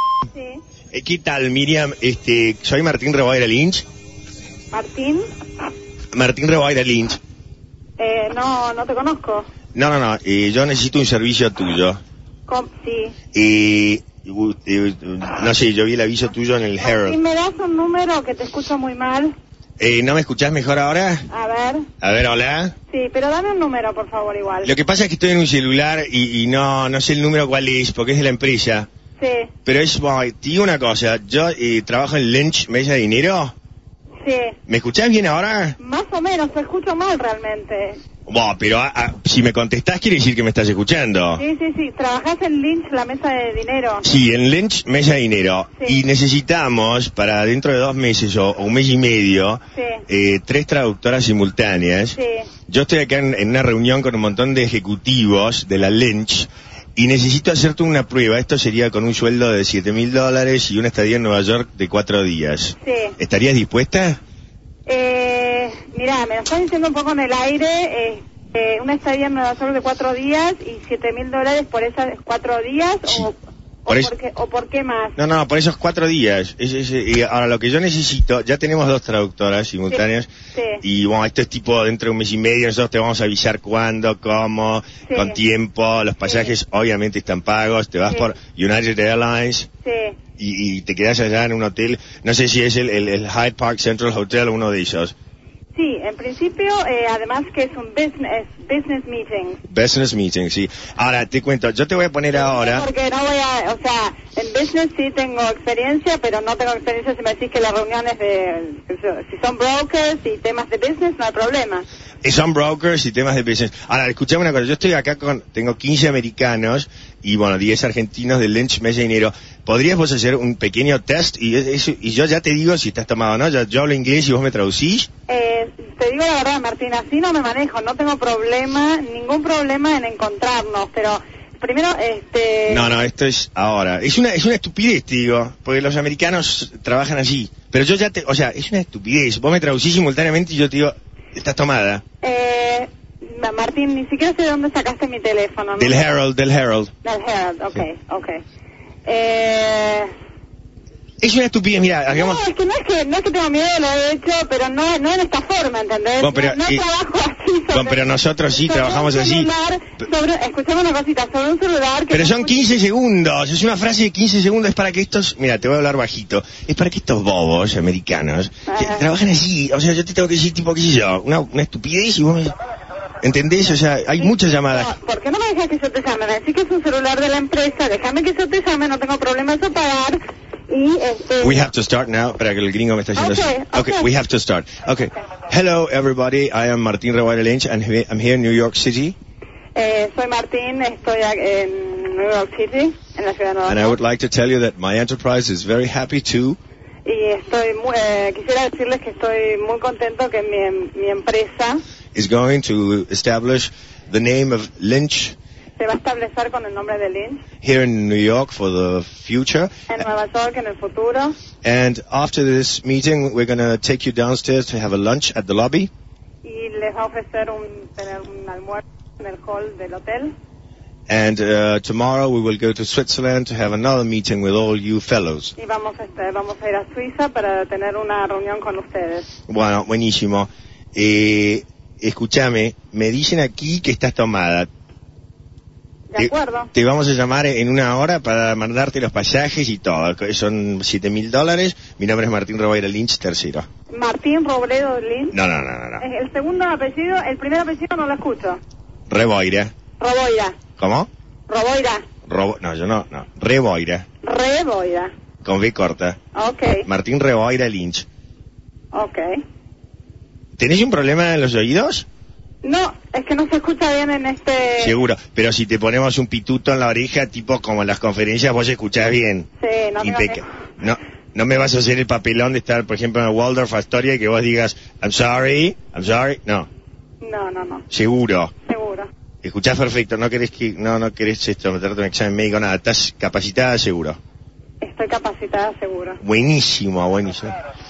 Sí. eh, ¿qué tal Miriam? Este, soy Martín Rebaira Lynch. Martín, Martín Rebaira Lynch. eh, no, no te conozco. No, no, no, eh, yo necesito un servicio tuyo. Com- sí. Eh, u- eh, no sé, yo vi el aviso tuyo en el Si Herald. me das un número que te escucho muy mal, Eh, ¿No me escuchás mejor ahora? a ver. A ver, hola. Sí, pero dame un número, por favor, igual. Lo que pasa es que estoy en un celular y, y no, no sé el número cuál es, porque es de la empresa. Sí, Pero es, bueno, te digo una cosa, yo eh, trabajo en Lynch Mesa de Dinero. sí. ¿Me escuchás bien ahora? Más o menos, te escucho mal realmente. Bueno, pero ah, ah, si me contestás quiere decir que me estás escuchando. Sí, sí, sí. Trabajás en Lynch, la mesa de dinero. Sí, en Lynch Mesa de Dinero. Sí. Y necesitamos, para dentro de dos meses o, o un mes y medio, Sí, eh, tres traductoras simultáneas. sí. Yo estoy acá en, en una reunión con un montón de ejecutivos de la Lynch y necesito hacerte una prueba. Esto sería con un sueldo de 7 mil dólares y una estadía en Nueva York de cuatro días. Sí. ¿Estarías dispuesta? Eh, mira, me lo estás diciendo un poco en el aire. eh, eh, una estadía en Nueva York de cuatro días y siete mil dólares por esas cuatro días Sí. o, o Por por es- qué, o por qué más. No, no, por esos cuatro días. Es- es- eh, ahora, lo que yo necesito, ya tenemos dos traductoras simultáneas. Sí, Y bueno, esto es tipo dentro de un mes y medio, nosotros te vamos a avisar cuándo, cómo, Sí. con tiempo, los pasajes obviamente están pagos, te vas Sí. por United Airlines, sí. y, y te quedas allá en un hotel, no sé si es el, el, el Hyde Park Central Hotel o uno de ellos, Sí, en principio, eh, además que es un business, business meeting. business meeting, sí. Ahora te cuento, yo te voy a poner ahora, Porque no voy a, o sea, en business sí tengo experiencia, pero no tengo experiencia si me decís que las reuniones de, si son brokers y temas de business, no hay problema. eh, son brokers y temas de business. Ahora, escuchame una cosa, yo estoy acá con, tengo 15 americanos y bueno, 10 argentinos del Lynch Mesa de Dinero. ¿Podrías vos hacer un pequeño test y, es- es- y yo ya te digo si estás tomado o no? Yo, yo hablo inglés y vos me traducís. Eh, te digo la verdad, Martín, así no me manejo, no tengo problema, ningún problema en encontrarnos, pero primero, este... No, no, esto es ahora. Es una, es una estupidez, te digo, porque los americanos trabajan así. Pero yo ya te, o sea, es una estupidez. Vos me traducís simultáneamente y yo te digo, estás tomada. Eh, Ma- Martín, ni siquiera sé de dónde sacaste mi teléfono. ¿no? Del Herald, del Herald. Del Herald, ok, ok. Eh, Es una estupidez, mira, no, hagamos... es que no es que, no es que tengo miedo, lo he hecho, pero no, no en esta forma, ¿entendés? Bueno, pero, no no eh, trabajo así. Sobre, bueno, pero nosotros sí sobre trabajamos un así. celular, Sobre, escuchame una cosita, sobre un celular... Que Pero no son escucha- 15 segundos, es una frase de 15 segundos, es para que estos, mira, te voy a hablar bajito, es para que estos bobos americanos que Ajá. trabajan así, o sea, yo te tengo que decir tipo, qué sé yo, una, una estupidez y vos me... ¿Entendés? O sea, hay muchas llamadas. No, ¿Por qué no me dejas que yo te llame? Me decís que es un celular de la empresa, déjame que yo te llame, no tengo problema eso pagar. Y este. We have to start now. Para que el gringo me está haciendo Okay, así. okay, okay. we have to start. Okay. Hello, everybody. I am Martin Rawal Lynch, and he- I'm here in New York City, eh, soy Martín, estoy a- en New York City, en la ciudad de Nueva and I York. would like to tell you that my enterprise is very happy to. Y estoy muy, eh, quisiera decirles que estoy muy contento que mi, em- mi empresa is going to establish the name of Lynch se va a establecer con el nombre de Lynch here in New York for the future. en Nueva York en el futuro. And after this meeting, we're going to take you downstairs to have a lunch at the lobby. Y les va a ofrecer un, tener un almuerzo en el hall del hotel. And uh, tomorrow we will go to Switzerland to have another meeting with all you fellows. Y vamos, este, vamos a ir a Suiza para tener una reunión con ustedes. Bueno, buenísimo. Eh, escúchame, me dicen aquí que estás tomada. De acuerdo. Te vamos a llamar en una hora para mandarte los pasajes y todo. que Son siete mil dólares. Mi nombre es Martín Robaira Lynch, tercero. Martín Robledo Lynch. No, no, no, no. no. Es El segundo apellido, el primer apellido no lo escucho. Reboira. Roboira. ¿Cómo? Roboira. Robo- no, yo no, no. Reboira. Reboira. Con B corta. Ok, Martín Reboira Lynch. ok. ¿Tenés un problema en los oídos? No, es que no se escucha bien en este... Seguro. Pero si te ponemos un pituto en la oreja, tipo como en las conferencias, vos escuchás bien. Sí, no tengo Impeca- que- No, no me vas a hacer el papelón de estar, por ejemplo, en Waldorf Astoria y que vos digas, I'm sorry, I'm sorry. No, No, no, no, seguro. seguro. Escuchás perfecto, no querés que, no, no querés esto, meterte un examen médico, nada. Estás capacitada, seguro. Estoy capacitada, seguro. Buenísimo, buenísimo.